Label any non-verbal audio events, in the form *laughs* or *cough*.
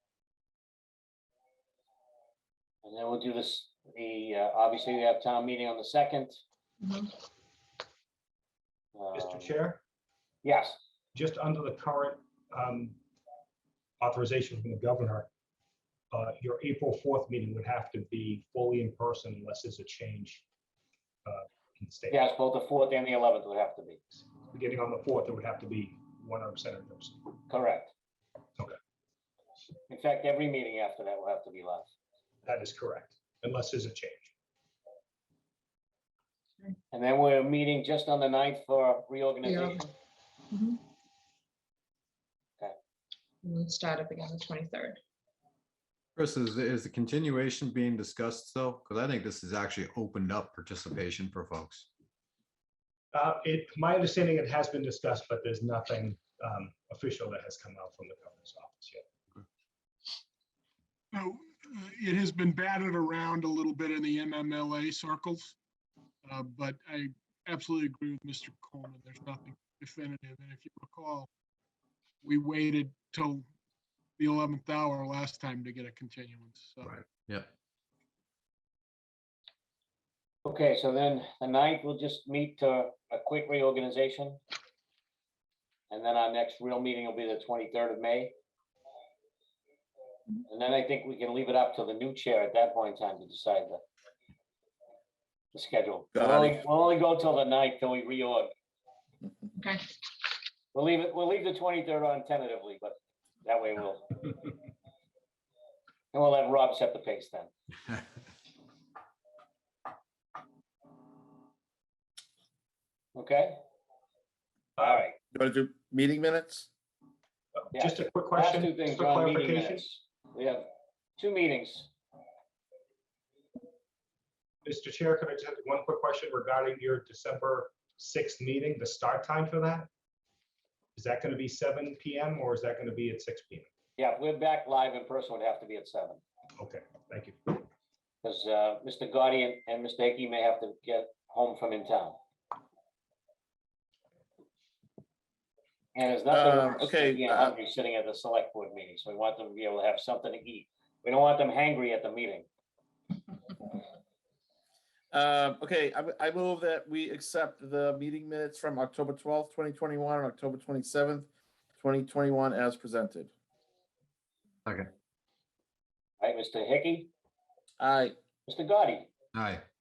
And then we'll do this, the, uh, obviously we have town meeting on the second. Mhm. Mr. Chair, Um, Yes, just under the current um, authorization from the governor, uh, your April 4th meeting would have to be fully in person unless there's a change uh, in the state. yes, both the fourth and the eleventh would have to be, Beginning on the 4th, it would have to be 100% in person. correct. Okay. In fact, every meeting after that will have to be live. That is correct, unless there's a change. And then we're meeting just on the ninth for Yeah. reorganization. Mhm. Okay. And then start up again on the 23rd. Chris, is, is the continuation being discussed still? Because I think this has actually opened up participation for folks. Uh, It, my understanding, it has been discussed, but there's nothing um, official that has come out from the governor's office yet. No, uh, it has been batted around a little bit in the MMLA circles. uh, But I absolutely agree with Mr. Coleman. There's nothing definitive. And if you recall, we waited till the 11th hour last time to get a continuance. So Yep. Okay, so then the ninth, we'll just meet to a quick reorganization. And then our next real meeting will be the twenty-third of May. And then I think we can leave it up to the new chair at that point in time to decide the the schedule. We'll Got it. only, we'll only go till the ninth till we reorg. Okay, We'll leave it, we'll leave the twenty-third on tentatively, but that way *laughs* we'll. And we'll let Rob set the pace then. *laughs* Okay? All right. You want to do meeting minutes? Uh, Yeah. Just a quick Last question. two things for are on meeting clarification. minutes. We have two meetings. Mr. Chair, could I just have one quick question regarding your December 6th meeting, the start time for that? Is that going to be seven PM or is that going to be at six PM? Yeah, if we're back live in person, would have to be at seven, Okay, thank you. because Mr. Gotti and- uh, and Mr. Hickey may have to get home from in town. And it's Um, nothing worse okay, than being uh, hungry sitting at the select board meeting, so we want them to be able to have something to eat. We don't want them hangry at the meeting. Um, Okay, I, I move that we accept the meeting minutes from October 12th, 2021, and October 27th, 2021 as presented. Right, Mr. Hickey, Aye. Mr. Gotti, All right.